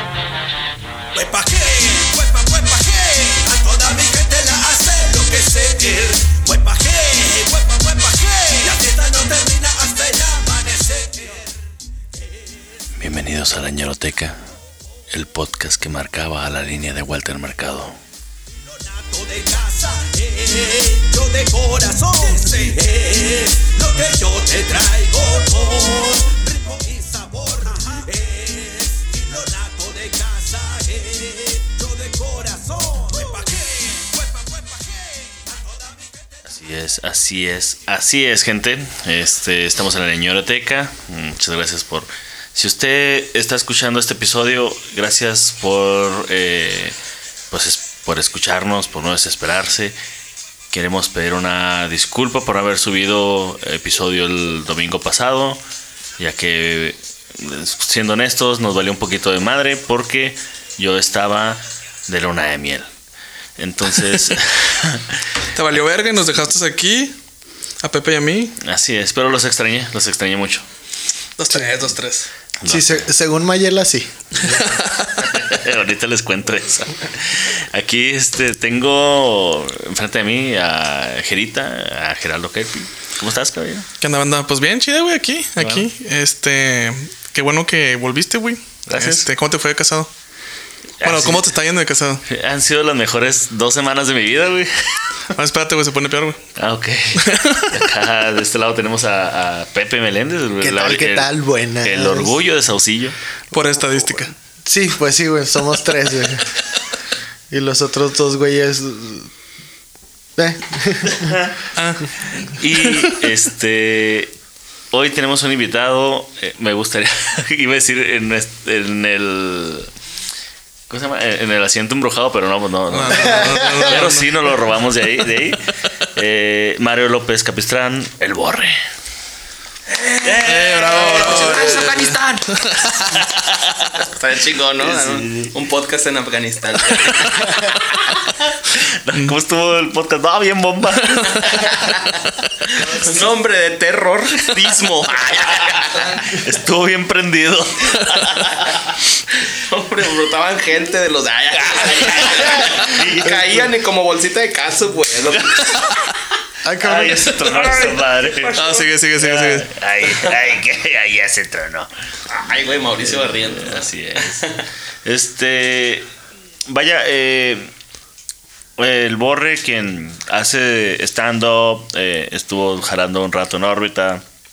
Huepa que, huepa, huepa que, a toda mi gente la hace lo que sé. Huepa que, huepa, huepa que, la fiesta no termina hasta el amanecer. Bienvenidos a la Ñeroteca, el podcast que marcaba a la línea de Walter Mercado. Lo nato de casa, hecho de corazón, ese es lo que yo te traigo con ritmo y sabor. Es lo nato de casa, hecho de corazón. Huepa que, huepa, huepa que, a toda mi gente Así es, así es, así es, gente. Este, estamos en la Ñeroteca. Muchas gracias por. Si usted está escuchando este episodio, gracias por, eh, pues, es- por escucharnos, por no desesperarse. Queremos pedir una disculpa por haber subido episodio el domingo pasado, ya que, siendo honestos, nos valió un poquito de madre porque yo estaba de luna de miel. Entonces, Te valió verga y nos dejaste aquí. A Pepe y a mí. así es, pero los extrañé, los extrañé mucho. Dos, tres, dos, tres. Sí, se- según Mayela, sí. Ahorita les cuento eso. Aquí este, tengo enfrente de mí a Gerita, a Geraldo Kepi. ¿Cómo estás, caballero? ¿Qué onda, banda? Pues bien, chida, güey, aquí, aquí. Este, qué bueno que volviste, güey. Gracias. Este, ¿cómo te fue de casado? Bueno, Así- ¿cómo te está yendo de casado? Ah, Han sido las mejores dos semanas de mi vida, güey. Ah, espérate, güey, se pone peor, güey. Ah, ok. Acá de este lado tenemos a, a Pepe Meléndez. ¿Qué la- tal, qué el- tal? Buenas. El orgullo de Saucillo. Por estadística. Sí, pues sí, güey, somos tres, güey. Y los otros dos güeyes. eh. Ah, Y este. Hoy tenemos un invitado. eh, me gustaría. iba a decir en, est- en el. ¿Cómo se llama? En el asiento embrujado, pero no, pues no. no. no, no, no, no, no, pero no. sí nos lo robamos de ahí. De ahí. Eh, Mario López Capistrán, el borre. Eh, bravo, bravo. Está bien chingón, ¿no? Sí, un, un podcast en Afganistán. ¿Cómo estuvo el podcast? Ah, bien bomba. Nombre de terrorismo. estuvo bien prendido. Hombre, brotaban gente de los. ay, ay, ay. Caían y como bolsita de caso, güey. Lo- Ah, cabrón. Ay, ya se tronó esa madre. Ah, sigue, sigue, sigue, sigue. Ay, ay, que- ay, ya se tronó. Ay, güey, Mauricio Barrientos. Así es. Este. Vaya, eh, el Borre, quien hace stand-up, eh, estuvo jalando un rato en órbita.